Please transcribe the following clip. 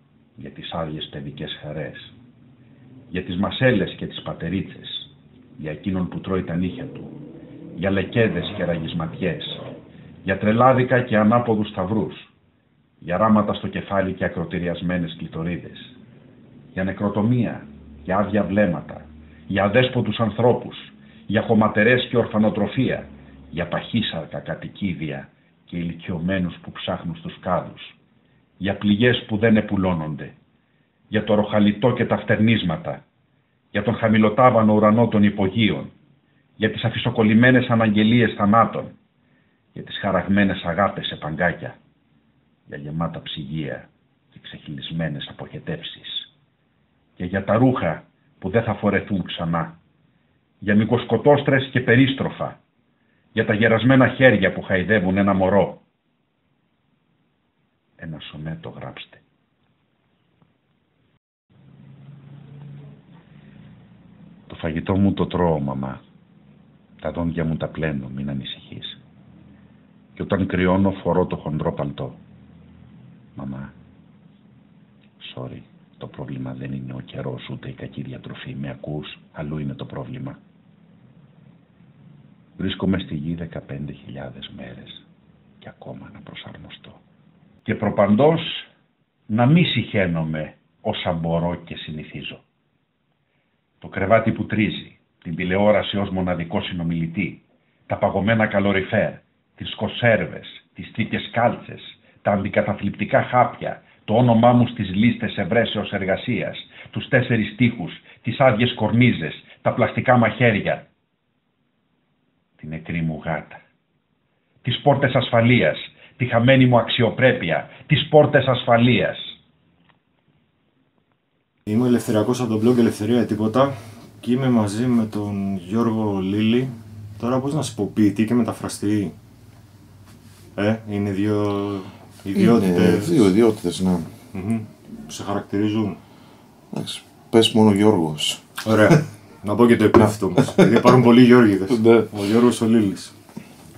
Για τις άδειες παιδικές χαρές, για τις μασέλες και τις πατερίτσες, για εκείνον που τρώει τα νύχια του, για λεκέδες και ραγισματιές, για τρελάδικα και ανάποδους σταυρούς, για ράματα στο κεφάλι και ακροτηριασμένες κλητορίδες, για νεκροτομία, για άδεια βλέμματα, για αδέσποτους ανθρώπους, για χωματερές και ορφανοτροφία, για παχύσαρκα κατοικίδια και ηλικιωμένους που ψάχνουν στους κάδους, για πληγές που δεν επουλώνονται, για το ροχαλιτό και τα φτερνίσματα, για τον χαμηλοτάβανο ουρανό των υπογείων, για τις αφισοκολλημένες αναγγελίες θανάτων, για τις χαραγμένες αγάπες σε παγκάκια, για γεμάτα ψυγεία και ξεχυλισμένες αποχετεύσεις, και για τα ρούχα που δεν θα φορεθούν ξανά, για μικοσκοτόστρες και περίστροφα, για τα γερασμένα χέρια που χαϊδεύουν ένα μωρό. Ένα σονέτο γράψτε. Το φαγητό μου το τρώω, μαμά. Τα δόντια μου τα πλένω, μην ανησυχείς. Και όταν κρυώνω φορώ το χοντρό παλτό. Μαμά, sorry, το πρόβλημα δεν είναι ο καιρός ούτε η κακή διατροφή. Με ακούς, αλλού είναι το πρόβλημα. Βρίσκομαι στη γη 15.000 μέρες και ακόμα να προσαρμοστώ. Και προπαντός να μη συχαίνομαι όσα μπορώ και συνηθίζω. Το κρεβάτι που τρίζει, την τηλεόραση ως μοναδικό συνομιλητή, τα παγωμένα καλοριφέρ, τις κοσέρβες, τις τρίκες κάλτσες, τα αντικαταθλιπτικά χάπια, το όνομά μου στις λίστες ευρέσεως εργασίας, τους τέσσερις τείχους, τις άδειες κορνίζες, τα πλαστικά μαχαίρια, τη νεκρή μου γάτα, τις πόρτες ασφαλείας, τη χαμένη μου αξιοπρέπεια, τις πόρτες ασφαλείας. Είμαι ελευθεριακός από τον blog Ελευθερία Τίποτα και είμαι μαζί με τον Γιώργο Λίλη. Τώρα πώς να σου πω ποιητή και μεταφραστή. Ε, είναι δύο ιδιότητες. Είναι δύο ιδιότητες, ναι. Μμμ. Που σε χαρακτηρίζουν. Εντάξει, πες μόνο Γιώργος. Ωραία. Να πω και το επίθετο μας. Γιατί υπάρχουν πολλοί Γιώργηδες. Ναι. Ο Γιώργος ο Λίλης.